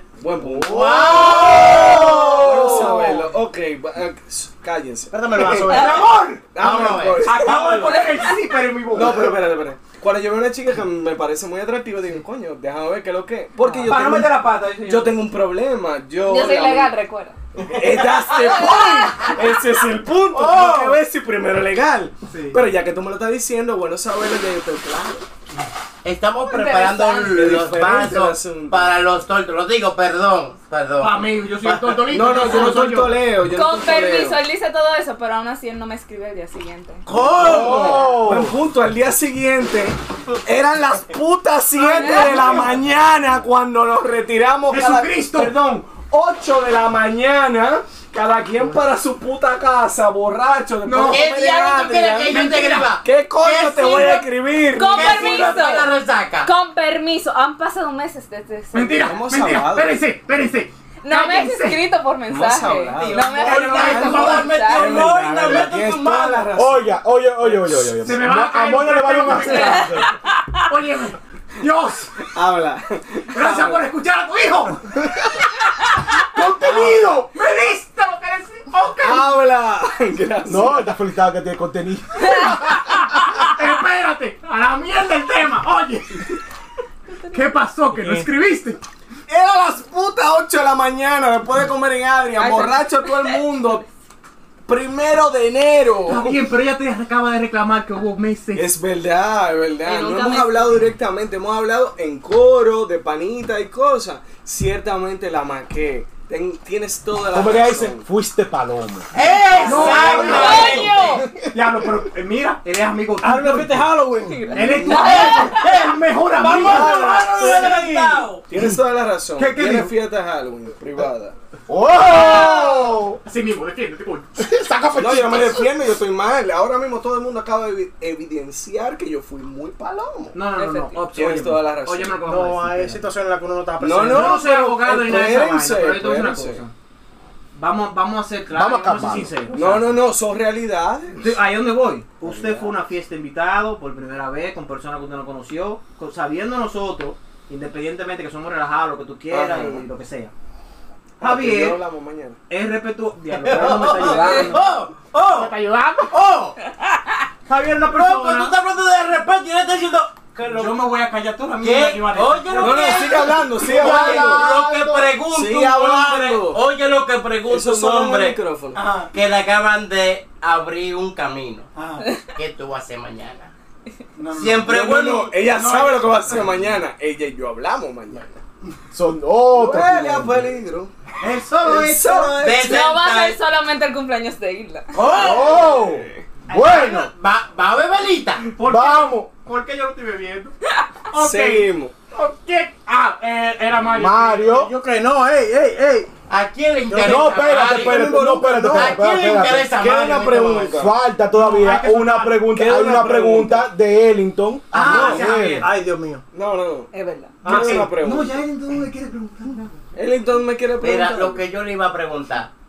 Buen punto. Bueno ¡Wow! saberlo. Ok, va- eh, cállense. Espérame el vaso. Ah. eh. ¡Amor! Vamos Vamos a ver. Acabo de poner el zipper en mi boca. No, pero espérate, espérate. Cuando yo veo una chica que me parece muy atractiva, digo, coño, déjame ver qué es lo que. es. Porque yo, Para no tengo, meter la pata. dice yo tengo un problema. Yo, Yo soy la- legal, recuerda. Eh, that's the point. Ese es el punto. Tengo que ver si primero es legal. Oh. Sí. Pero ya que tú me lo estás diciendo, bueno saberlo ya yo estoy claro. Estamos preparando Interesante. los Qué diferente el vasos asunto. para los tortos. Lo digo, perdón. Pa' Perdón. mí, yo soy un tortolito. No, no, yo no Ah, soy soy toleo. Yo no Con tortoleo. permiso, él dice todo eso, pero aún así él no me escribe el día siguiente. Ah. Oh, Buen punto, al día siguiente eran las putas 7 de la mañana cuando nos retiramos. cada- Jesucristo. Perdón, 8 de la mañana, cada quien para su puta casa, borracho. después No. de ¿Qué comer diablo gratis, tú quieres que ¿eh? yo te escriba? ¿Qué coño ¿Qué te voy a sirve? escribir? Con ¿Qué permiso. sirve para la resaca? Con permiso, han pasado meses desde ese Mentira, día. Hemos mentira, hablado. espérense, espérense. No me has Cállense. escrito por mensaje. hablado. No me has Dios, escrito no, por me Es metió- mensaje. verdad, Lorna, es verdad, mete tienes tu toda mano. la razón. Oye, oye, oye, oye, oye. Se me va a a caer Mona el le va a ir un teléfono. accidente. Oye, Dios, Habla. gracias por escuchar a tu hijo. Contenido, me diste lo que eres. Oscar, Habla. Gracias. No, está felicitado que tiene contenido. espérate, a la mierda el tema. Oye, ¿qué pasó? ¿Que no escribiste? Era las putas 8 de la mañana después de comer en Adria, Ay, borracho todo el mundo. Primero de enero. Está bien, pero ella te acaba de reclamar que hubo meses. Es verdad, es Y verdad. No nunca hemos me- hablado directamente, hemos hablado en coro, de panita y cosas. Ciertamente la maqué. Ten- tienes toda la Como que razón. dicen, fuiste palomo. ¡Exacto! ¡Coño! Diablo, pero eh, mira, él es amigo tuyo. Hazlo fiesta de Halloween. Él es tu amigo, el mejor amigo. Tienes toda la razón. ¿Qué- qué tienes dijo? fiesta de Halloween privada. ¡Oh! Así mismo, defiéndete, coño. Saca No, yo no me pechitas. defiendo, yo estoy mal. Ahora mismo todo el mundo acaba de evi- evidenciar que yo fui muy palomo. No, no, no, no. Efectivo. Ops, Tienes óyeme. toda la razón. Óyeme lo que vamos No, a hay decir. situaciones en las que uno no está No, presente. no, Yo no soy abogado ni nada de esa vaina, espérense, pero yo te voy a decir una espérense. cosa. Vamos, vamos a ser claros, Vamos a vamos a ser calmarnos. sinceros. No, no, no, son realidades. Usted- Ahí donde voy. Usted fue a una fiesta invitado por primera vez con personas que usted no conoció, con- sabiendo nosotros, independientemente que somos relajados, lo que tú quieras Ajá. y lo que sea. Ah, que Javier ya hablamos mañana. es respetuoso. Diablo, pero no me está ayudando. ¡Oh! No me ¡Oh! está ayudando. ¡Oh! Javier, una Bronco, tú estás persona. hablando de respeto y yo le estoy diciendo que lo Yo me voy a callar toda la mierda que que... iba a decir. Oye No, lo no, que... sigue hablando, sigue Oye, hablando. lo que pregunta Sigue un hombre, hablando. oye lo que pregunta Eso un son los hombre micrófonos. ah, que le acaban de abrir un camino. Ah, ¿Qué tú vas a hacer mañana? no, no. Mm, Siempre No, no, bueno. no, ella sabe lo que va a hacer mañana. Ella y yo hablamos mañana. Son otros. Huele a peligro. El solo El hecho. solo hecho. de No va a ser sentar- solamente el cumpleaños de Isla. ¡Oh! Bueno, Va, va a beber velita. ¿Por qué- vamos. ¿Por qué yo no estoy bebiendo? Oh, Ok. Seguimos. ok. Ah, eh, era Mario. Mario. Yo que no, ey, ey, ey. ¿A quién le interesa? No, espérate, Mario? espérate, no, espérate, ¿A espérate, quién le espérate. interesa Queda Mario una en este pregunta. momento? Falta No, todavía hay que soltar. una pregunta. Hay Queda una una pregunta de Ellington. Ah, No, sí, él. Javier. Ay, Dios mío. No, no, no. Es verdad. Ah, sí. una pregunta. ya él entonces me quiere preguntar nada. Ellington me quiere Mira, preguntar. lo que yo le iba a preguntar